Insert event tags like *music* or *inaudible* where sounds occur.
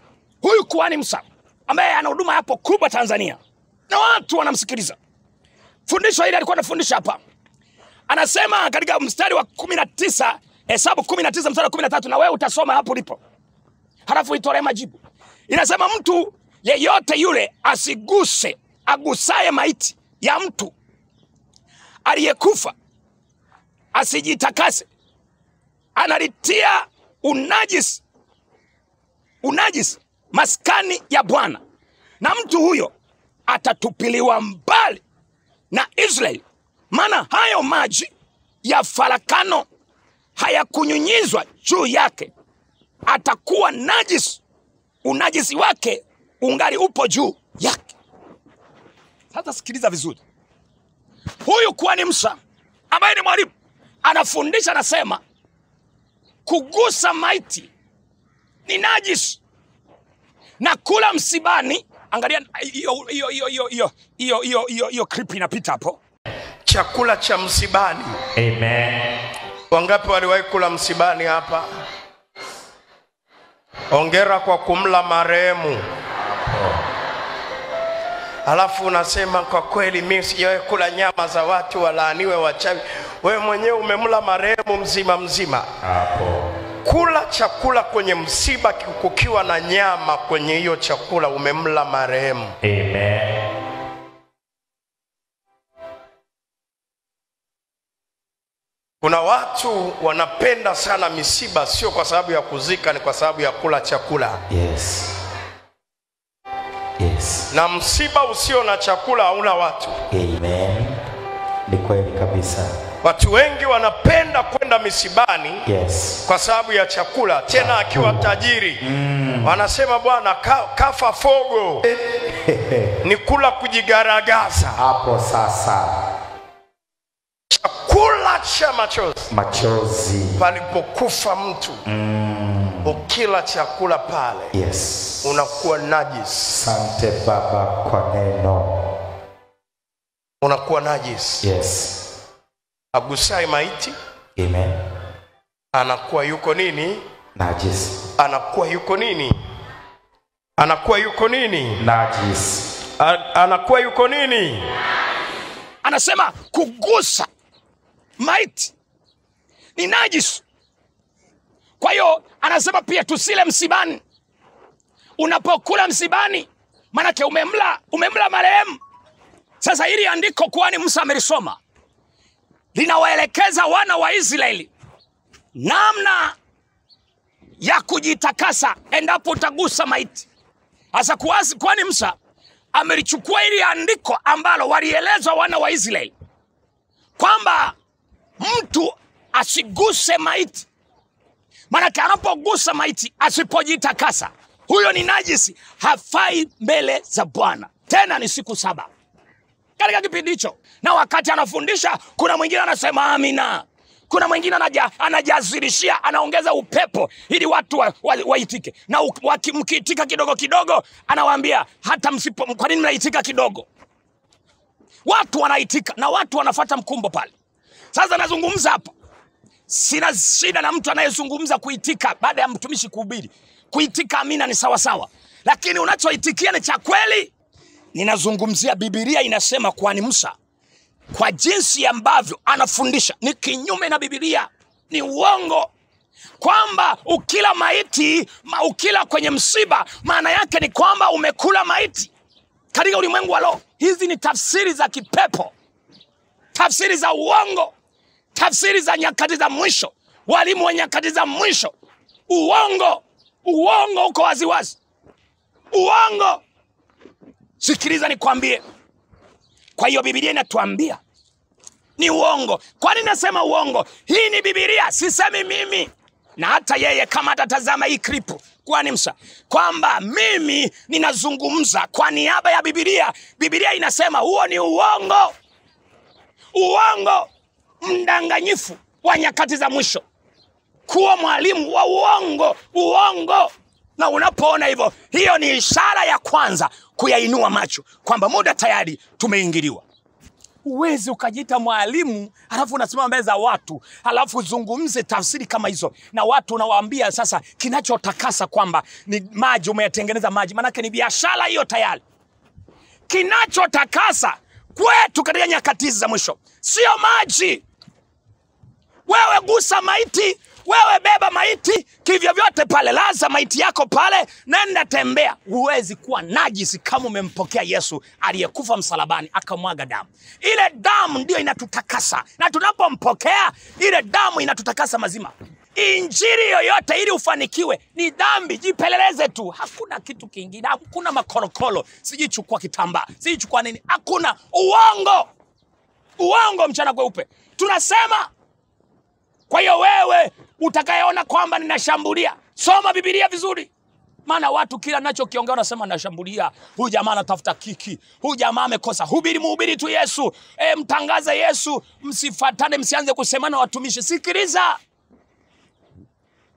Huyu kuhani Musa ambaye ana huduma hapo kubwa Tanzania na watu wanamsikiliza. Fundisho hili alikuwa anafundisha hapa, anasema katika mstari wa kumi na tisa Hesabu kumi na tisa mstari wa kumi na tatu na wewe utasoma hapo ulipo, halafu itolee majibu. Inasema mtu yeyote yule asiguse, agusaye maiti ya mtu aliyekufa asijitakase, analitia unajis unajis maskani ya Bwana, na mtu huyo atatupiliwa mbali na Israeli, maana hayo maji ya farakano hayakunyunyizwa juu yake, atakuwa najis, unajisi wake ungali upo juu yake. Sasa sikiliza vizuri, huyu kuhani Musa ambaye ni mwalimu anafundisha, anasema kugusa maiti ni najis na kula msibani. Angalia hiyo hiyo hiyo hiyo hiyo hiyo hiyo hiyo hiyo clip inapita hapo. chakula cha msibani. Amen. Wangapi waliwahi kula msibani hapa? Ongera kwa kumla marehemu. Alafu unasema kwa kweli, mimi sijawahi kula nyama za watu, walaaniwe wachawi. Wewe mwenyewe umemla marehemu mzima mzima. Hapo. Kula chakula kwenye msiba kukiwa na nyama kwenye hiyo chakula umemla marehemu. Amen. Kuna watu wanapenda sana misiba sio kwa sababu ya kuzika ni kwa sababu ya kula chakula. Yes. Yes. Na msiba usio na chakula hauna watu. Amen ni kweli kabisa. Watu wengi wanapenda kwenda misibani yes. kwa sababu ya chakula tena akiwa tajiri. Mm. wanasema bwana ka, kafa fogo. *laughs* Ni kula kujigaragaza. Hapo sasa. Chakula cha machozi. Machozi. Palipokufa mtu mm. ukila chakula pale yes. unakuwa najis. Sante baba kwa neno unakuwa najis. Yes. Agusai maiti. Amen. Anakuwa yuko nini? Najis. Anakuwa yuko nini? Anakuwa yuko nini? Najis. Anakuwa yuko nini? Anasema kugusa maiti ni najis. Kwa hiyo anasema pia tusile msibani. Unapokula msibani manake umemla umemla marehemu sasa hili andiko kwani musa amelisoma? Linawaelekeza wana wa israeli namna ya kujitakasa endapo utagusa maiti. Hasa kuwasi kwani musa amelichukua hili andiko ambalo walielezwa wana wa israeli kwamba mtu asiguse maiti. Maanake anapogusa maiti asipojitakasa huyo ni najisi hafai mbele za bwana. Tena ni siku saba katika kipindi hicho na wakati anafundisha kuna mwingine anasema amina. Kuna mwingine anaja, anajazirishia anaongeza upepo ili watu waitike wa, wa na mkiitika kidogo kidogo anawaambia hata msipo kwa nini mnaitika kidogo? Watu wanaitika na watu wanafata mkumbo pale. Sasa nazungumza hapa. Sina shida na mtu anayezungumza kuitika baada ya mtumishi kuhubiri. Kuitika amina ni sawasawa lakini unachoitikia ni cha kweli ninazungumzia Biblia inasema kwani musa kwa jinsi ambavyo anafundisha ni kinyume na Biblia, ni uongo. Kwamba ukila maiti ma ukila kwenye msiba maana yake ni kwamba umekula maiti katika ulimwengu wa roho. Hizi ni tafsiri za kipepo tafsiri za uongo tafsiri za nyakati za mwisho walimu wa nyakati za mwisho. Uongo uongo uko waziwazi. Uongo sikiliza nikwambie. Kwa hiyo bibilia inatuambia ni uongo. Kwani nasema uongo? Hii ni bibilia sisemi mimi. Na hata yeye kama atatazama hii kripu kwani msa kwamba mimi ninazungumza kwa niaba ya bibilia bibilia inasema huo ni uongo. Uongo mdanganyifu wa nyakati za mwisho. Kuwa mwalimu wa uongo uongo. Na unapoona hivyo hiyo ni ishara ya kwanza kuyainua macho kwamba muda tayari tumeingiliwa. Huwezi ukajiita mwalimu alafu unasimama mbele za watu alafu zungumze tafsiri kama hizo. Na watu unawaambia sasa kinachotakasa kwamba ni maji umeyatengeneza maji. Maanake ni biashara hiyo tayari. Kinachotakasa kwetu katika nyakati hizi za mwisho sio maji. Wewe gusa maiti wewe beba maiti kivyo vyote pale laza maiti yako pale nenda tembea. Huwezi kuwa najisi kama umempokea yesu aliyekufa msalabani akamwaga damu. Ile damu ndio inatutakasa na tunapompokea ile damu inatutakasa mazima. Injili yoyote ili ufanikiwe ni dhambi jipeleleze tu. Hakuna kitu kingine hakuna makorokolo sijui chukua kitambaa nini hakuna. Uongo! Uongo mchana kweupe. Tunasema kwa hiyo wewe utakayeona kwamba ninashambulia soma bibilia vizuri. Maana watu kila nachokiongea wanasema nashambulia. Huyu jamaa anatafuta kiki. Huyu jamaa amekosa. Hubiri muhubiri tu yesu. E, mtangaze yesu. Msifatane msianze kusemana watumishi. Sikiliza.